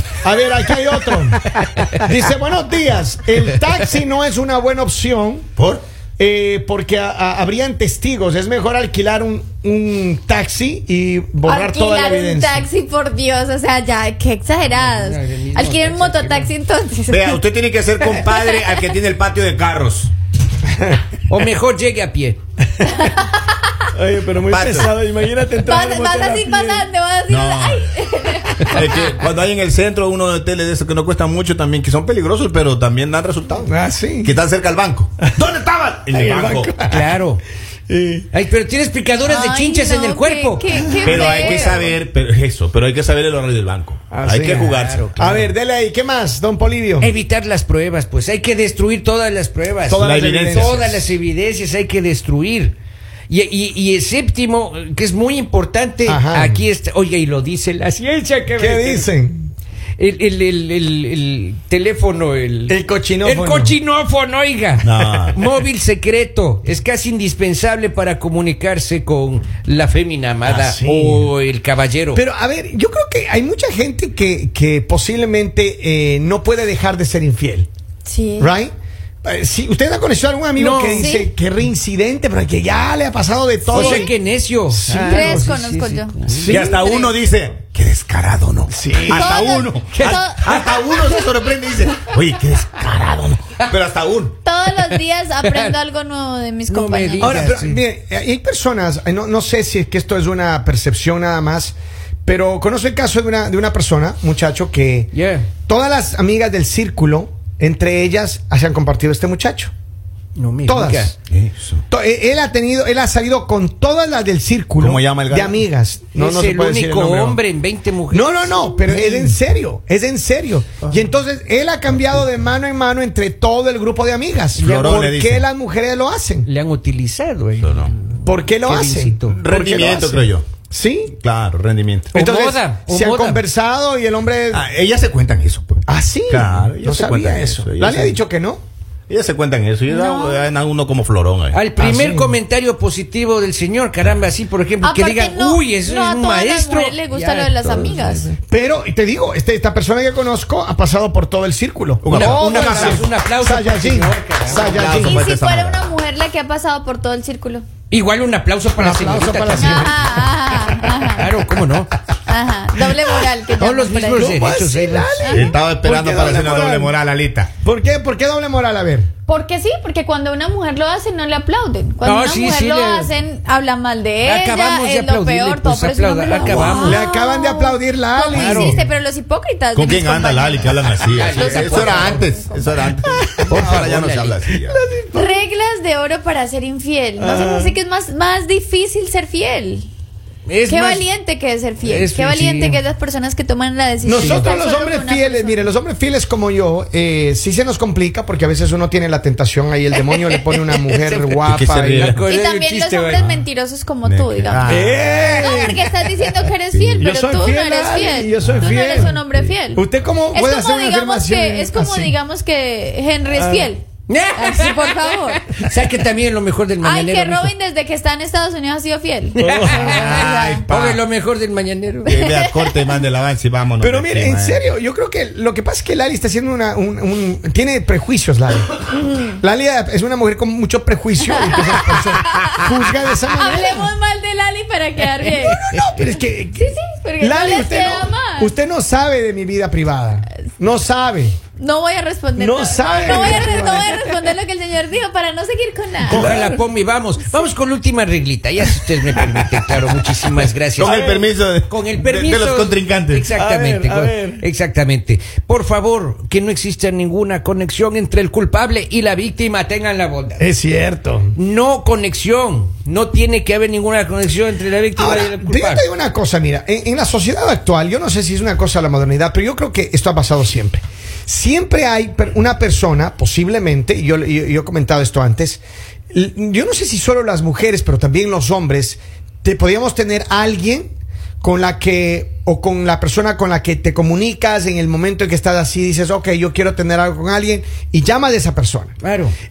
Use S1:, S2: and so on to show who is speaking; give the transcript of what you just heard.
S1: A ver, aquí hay otro. Dice, buenos días, el taxi no es una buena opción
S2: ¿Por?
S1: eh, porque a- a- habrían testigos, es mejor alquilar un, un taxi y borrar toda la
S3: Alquilar un
S1: evidencia.
S3: taxi, por Dios, o sea, ya, qué exagerados.
S4: No, no, el mismo
S3: Alquilar un
S4: taxi,
S3: mototaxi entonces.
S2: Vea, usted tiene que ser compadre al que tiene el patio de carros.
S4: O mejor llegue a pie.
S1: Oye, pero muy
S2: Pato.
S1: pesado, imagínate entrar
S3: Vas,
S1: en
S3: vas así
S1: mototerapia.
S3: pasando, vas así.
S2: No.
S3: ay.
S2: Es que cuando hay en el centro uno de tele de esos que no cuestan mucho también, que son peligrosos, pero también dan resultados.
S1: Ah, sí.
S2: Que están cerca al banco. ¿Dónde estaban? En el
S1: En el
S2: banco.
S1: banco.
S4: Claro.
S1: Eh,
S4: Ay, pero tienes picaduras de
S3: Ay,
S4: chinches
S3: no,
S4: en el
S3: qué-
S4: cuerpo.
S3: qué- qué
S2: Pero hay que
S3: feo.
S2: saber, pero eso, pero hay que saber el horario del banco.
S1: Ah,
S2: hay
S1: sí,
S2: que jugarse.
S4: claro,
S1: A ver, dele ahí. ¿Qué más, don Polivio?
S4: Evitar las pruebas, pues hay que destruir todas las pruebas.
S1: Todas
S2: la
S1: las
S2: evidencia.
S1: evidencias.
S4: Todas las evidencias hay que destruir. Y, y- y el séptimo, que es muy importante,
S1: Ajá.
S4: aquí está. Oye, y lo dice la ciencia que
S1: ¿Qué
S4: me-
S1: dicen?
S4: El, el- el- el- el teléfono, el,
S1: El cochinófono.
S4: El cochinófono, oiga.
S2: No.
S4: Móvil secreto. Es casi indispensable para comunicarse con la fémina amada
S1: Ah, sí.
S4: o el caballero.
S1: Pero a ver, yo creo que hay mucha gente que, que posiblemente eh, no puede dejar de ser infiel.
S3: Sí.
S1: ¿Right? Eh, Sí, ¿Usted ha conocido a algún amigo
S4: No.
S1: que dice
S3: Sí.
S1: que reincidente, pero que ya le ha pasado de todo?
S4: o sea, que necio.
S1: Ah,
S3: Tres
S4: no, sí,
S3: conozco
S4: sí, sí,
S3: yo.
S1: Sí.
S2: y hasta uno dice, qué descarado, ¿no?
S1: Sí.
S2: Hasta
S3: Todo-
S2: uno.
S3: ¿Qué?
S2: Hasta, hasta uno se sorprende y dice, oye, qué descarado, ¿no? Pero hasta uno.
S3: Todos los días aprendo algo nuevo de mis
S4: No me
S3: compañeros.
S4: digas.
S1: Ahora, pero,
S4: sí.
S1: mire, eh, hay personas, eh, no, no sé si es que esto es una percepción nada más, pero conozco el caso de una, de una persona, muchacho, que
S4: Yeah.
S1: todas las amigas del círculo, entre ellas, se han compartido este muchacho.
S4: No me
S1: Todas.
S4: digas.
S2: Eso.
S1: To- eh, él ha tenido, él ha salido con todas las del círculo
S2: ¿Cómo llama el gallo?
S1: de amigas.
S4: es el
S1: puede decir
S4: único
S1: nombre, ¿no?
S4: hombre en 20 mujeres.
S1: No, no, no, pero es en serio, es en serio. Y entonces él ha cambiado de mano en mano entre todo el grupo de amigas.
S2: Florón,
S1: ¿Por
S2: le
S1: qué
S2: dicen.
S1: las mujeres lo hacen?
S4: Le han utilizado, eh.
S2: No, no.
S1: ¿Por qué lo
S4: Qué
S1: hacen?
S4: vincito.
S1: ¿Por qué lo
S2: Rendimiento,
S1: hacen?
S2: creo yo.
S1: Sí.
S2: Claro, rendimiento.
S4: Pues, O
S1: Entonces,
S4: moda, o
S1: se han
S4: moda.
S1: conversado y el hombre...
S2: Ah, ellas se cuentan eso, pues.
S1: Ah, sí.
S2: Claro,
S1: no
S2: ellas se
S1: sabía
S2: cuentan
S1: eso.
S2: eso, ellas
S1: ¿La le ha
S2: saben.
S1: dicho que no?
S2: Ellas se cuentan eso. Y
S3: No.
S2: dan a uno como florón ahí.
S4: Al primer
S1: Ah, sí.
S4: comentario positivo del señor, caramba, así por ejemplo, que
S3: Aparte,
S4: digan,
S3: no,
S4: uy, eso
S3: no
S4: es
S3: a
S4: un
S3: todas las
S4: maestro.
S3: mujeres les gusta
S4: Ya,
S3: lo de las
S4: todos,
S3: amigas.
S4: ya, ya.
S1: Pero, y te digo, este- esta persona que conozco ha pasado por todo el círculo.
S2: Un aplauso.
S1: Todo
S2: Un
S1: el
S2: aplauso,
S1: círculo.
S4: un aplauso.
S1: Saiyajin,
S4: Señor, carajo.
S1: Saiyajin.
S2: Un
S3: Y
S2: Comparte
S3: si
S2: esa
S3: fuera
S2: manera.
S3: una mujer la que ha pasado por todo el círculo.
S4: Igual un aplauso para
S1: Un
S4: la
S1: aplauso
S4: señorita.
S1: para la
S4: también.
S1: señora.
S3: Ajá, ajá, ajá.
S4: Claro, cómo no.
S3: Ajá, doble moral que
S4: Todos
S3: llaman
S4: los
S3: por ahí.
S4: mismos derechos.
S1: sí,
S4: eh, los-
S1: dale.
S2: Estaba esperando
S1: ¿Por qué
S2: para hacer
S1: doble
S2: una
S1: moral?
S2: doble moral, Alita.
S1: ¿Por qué? ¿Por qué doble moral? A ver.
S3: Porque sí, porque cuando una mujer lo hace no le aplauden. Cuando
S4: No,
S3: una
S4: sí,
S3: mujer
S4: sí,
S3: lo
S4: le-
S3: hacen, hablan mal de ella,
S4: Acabamos de
S3: es lo
S4: aplaudirle,
S3: peor, todo
S4: pues,
S3: por eso no me
S4: aplauda-
S3: lo-
S4: acabamos.
S3: ¡Wow!
S1: Le acaban de aplaudir la
S3: ¿Cómo
S1: Ali.
S4: Claro.
S3: hiciste? Pero los hipócritas. de
S2: ¿Con
S3: mis
S2: quién anda
S3: compañeros.
S2: Lali que hablan así? así?
S4: Los
S2: Eso
S4: apoyo.
S2: era antes, eso era antes.
S4: Por
S2: Ahora ya
S4: favor,
S2: no se
S4: Lali.
S2: habla así. ya.
S3: Reglas de oro para ser infiel. No sé, no sé qué es más, más difícil ser fiel.
S4: Ah. Es
S3: qué
S4: más,
S3: valiente que es ser fiel.
S4: es-
S3: qué valiente
S4: sí.
S3: que es las personas que toman la decisión. de estar
S1: Nosotros los
S3: solo
S1: hombres
S3: con una
S1: fieles,
S3: persona.
S1: mire, los hombres fieles como yo, eh, sí se nos complica porque a veces uno tiene la tentación ahí, el demonio le pone una mujer
S2: ¿Qué se
S1: guapa. y-
S2: ríe?
S4: me acordé
S3: Y
S4: de un
S3: también los
S4: chiste,
S3: hombres
S4: güey.
S3: mentirosos como
S2: Me-
S3: tú, digamos.
S2: Ah.
S1: ¡Eh!
S3: No, porque estás diciendo que eres fiel,
S1: Yo
S3: pero
S1: soy
S3: tú
S1: fiel,
S3: no eres
S1: Ale,
S3: fiel.
S1: yo soy
S3: tú
S1: fiel.
S3: no eres un hombre fiel.
S1: ¿Usted cómo
S3: es
S1: puede
S3: como,
S1: hacer una
S3: digamos
S1: afirmación
S3: que, es como
S1: así?
S3: digamos que Henry es fiel.
S4: Ah.
S3: Así, por favor.
S4: Saque también lo mejor del
S3: Ay,
S4: mañanero.
S3: que
S4: mijo.
S3: Robin desde que está en Estados Unidos ha sido fiel.
S1: Oh.
S2: Ay, pa.
S4: Pobre, lo mejor del mañanero.
S2: Que vea corte, mande el avance y vámonos.
S1: Pero
S2: de
S1: mire,
S2: tema,
S1: en
S2: eh.
S1: serio, yo creo que lo que pasa es que Lali está haciendo una. un- un- tiene prejuicios, Lali. Lali es una mujer con mucho prejuicio. y entonces, por eso, juzga de esa manera.
S3: Hablemos mal de Lali para quedar bien.
S1: No, pero es que.
S3: Sí, sí, porque
S1: Lali,
S3: no les
S1: usted,
S3: queda más.
S1: no, usted no sabe de mi vida privada. No sabe.
S3: No voy a responder.
S1: No sabe.
S3: No voy, a, re- no voy a responder lo que el señor dijo para no seguir con nada.
S4: Ojalá, Pomi, vamos. Vamos con la última reglita. Ya, si ustedes me permiten, claro. Muchísimas gracias.
S2: Con el permiso de-
S4: Con
S2: de-
S4: el permiso.
S2: de los contrincantes.
S4: Exactamente.
S1: A ver, a
S4: con-
S1: ver.
S4: Exactamente. Por favor, que no exista ninguna conexión entre el culpable y la víctima. Tengan la bondad.
S1: Es cierto.
S4: No conexión. No tiene que haber ninguna conexión entre la víctima
S1: Ahora,
S4: y el
S1: yo te
S4: culpable.
S1: digo una cosa, mira, en, en la sociedad actual, yo no sé si es una cosa de la modernidad, pero yo creo que esto ha pasado siempre. Siempre hay per- una persona, posiblemente, y yo, yo- yo he comentado esto antes, l- yo no sé si solo las mujeres, pero también los hombres, te podríamos tener a alguien con la que, o con la persona con la que te comunicas en el momento en que estás así, dices, ok, yo quiero tener algo con alguien, y llama de esa persona.
S4: Claro.